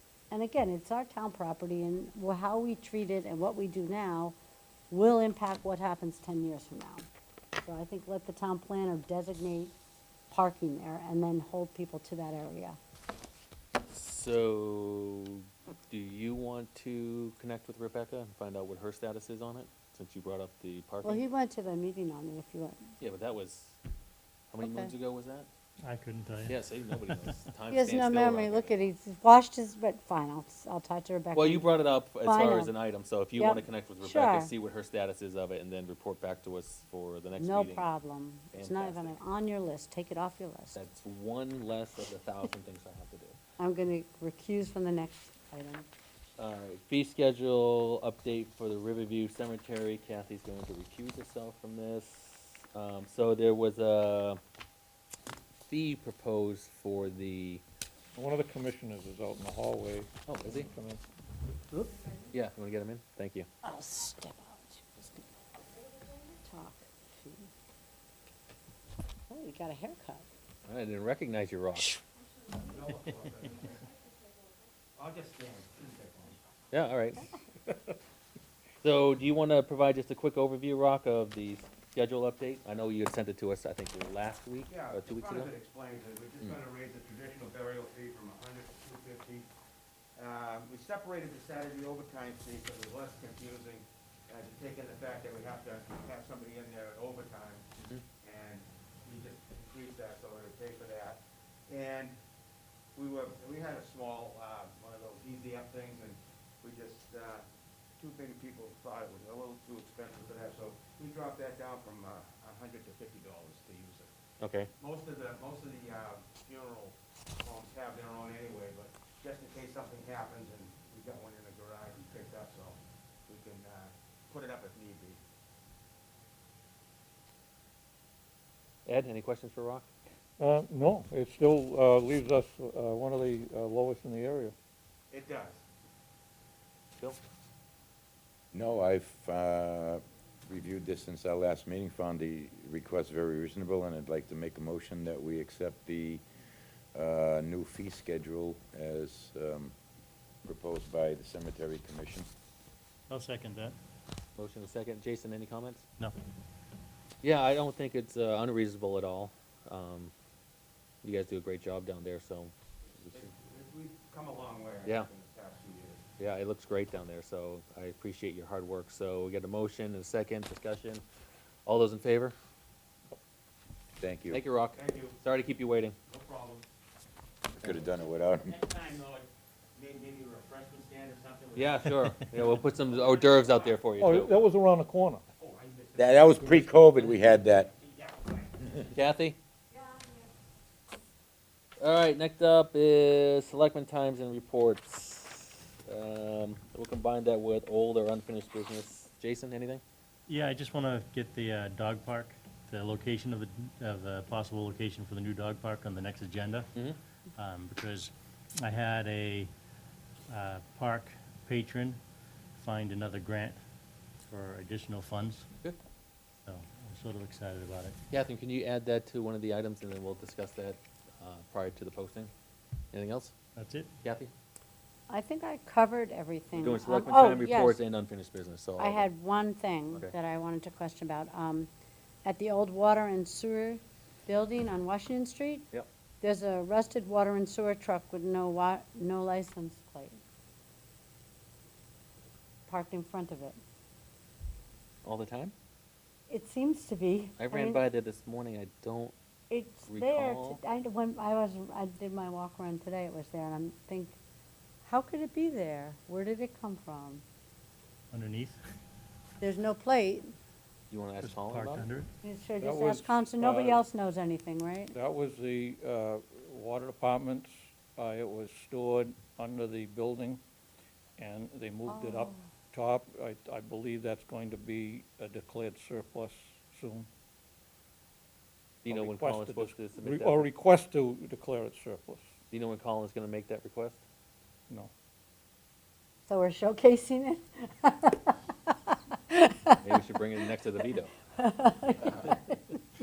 And again, it's our town property, and wh- how we treat it and what we do now will impact what happens ten years from now. So I think let the town planner designate parking there and then hold people to that area. So, do you want to connect with Rebecca and find out what her status is on it, since you brought up the Well, he parking? went to the meeting on it, if you want. Yeah, but that was, how many Okay. moons ago was that? I couldn't tell you. Yeah, see, nobody knows. Time He has stands no still memory, around look here. at, he's washed his, but fine, I'll, s- I'll talk to Rebecca. Well, you brought it up as Well, I far as know. an item, so if you Yep. wanna connect with Rebecca, Sure. see what her status is of it, and then report back to us for the next meeting. No problem. It's not even Fantastic. on your list. Take it off your list. That's one less of the thousand things I have to do. I'm going to recuse from the next item. All right, fee schedule update for the Riverview Cemetery. Kathy's going to recuse herself from this. Um, so there was a fee proposed for the, One of the commissioners is out in the hallway. oh, is he? Come in. Yeah, you wanna get him in? Thank you. I'll step out. Talk. Oh, you got a haircut. I didn't recognize you, Ross. I'll just stand, please take one. Yeah, all right. So do you wanna provide just a quick overview, Rock, of the schedule update? I know you had sent it to us, I think, last week Yeah, or two it weeks ago. Hmm. probably could explain it, we're just gonna raise the traditional burial fee from a hundred to two fifty. Uh, we separated the Saturday overtime fee, so it was less confusing, uh, to take in the fact that we have to have somebody in there at overtime. Mhm. And we just increased that, so we're to pay for that. And we were, we had a small, uh, one of those easy up things, and we just, uh, too many people thought it was a little too expensive for that, so we dropped that down from, uh, a hundred to fifty dollars to use it Okay, most of the, most of the uh, funeral homes have their own anyway, but just in case something happens and we got one in the garage we picked up, so we can uh, put it up if need be. Ed, any questions for Rock? Uh, no, it still, uh, leaves us, uh, one of the uh, lowest in the area. It does. Bill? No, I've uh, reviewed this since our last meeting, found the request very reasonable, and I'd like to make a motion that we accept the uh, new fee schedule as um, proposed by the Cemetery Commission. I'll second that. Motion and second. Jason, any comments? No. Yeah, I don't think it's uh, unreasonable at all. Um, you guys do a great job down there, so It- it- We've come a long way, I Yeah. think, in the past few years. yeah, it looks great down there. So I appreciate your hard work. So we got a motion and a second discussion. All those in favor? Thank you. Thank you, Rock. Thank you, Sorry to keep you waiting. no problem. Could have done it without him. Next time, though, like, may- maybe a refreshment stand or something. with- Yeah, sure. Yeah, we'll put some hors d'oeuvres out there for you. Oh, too. that was around the corner. Oh, I missed That that was pre-COVID, we had that. Yeah, right. Kathy? All right, next up is selectmen times and reports. Um, we'll combine that with old or unfinished business. Jason, anything? Yeah, I just want to get the uh, dog park, the location of the, of the possible location for the new dog park on the next agenda. Mhm. Um, Because I had a uh, park patron find another grant for additional funds, Good. so I'm sort of excited about it. Catherine, can you add that to one of the items, and then we'll discuss that uh, prior to the posting? Anything else? That's it? Kathy? I think I covered everything. We're doing Um, selectmen oh, time reports yes. and unfinished business, so. I had one thing Okay. that I wanted to question about. Um, At the old water and sewer building on Washington Street, Yep. there's a rusted water and sewer truck with no wa, no license plate parked in front of it. All the time? It seems to be. I ran mean, by there this morning, I don't, It's there. recall. to- I, d- when I was, I did my walk around today, it was there, and I'm think, how could it be there? Where did it come from? Underneath? There's no plate. you wanna ask Just Colin parked about it? under it? You should That just was, ask Constance. Nobody uh, else knows anything, right? That was the, uh, water department's, uh, it was stored under the building, and they moved it up Oh. top. I, I believe that's going to be a declared surplus soon. Do you A know when request Colin's to supposed to dis- submit re- that? Or Do request to declare it surplus, you know when Colin's gonna make that request? no. So we're showcasing it? Maybe we should bring it next to the veto.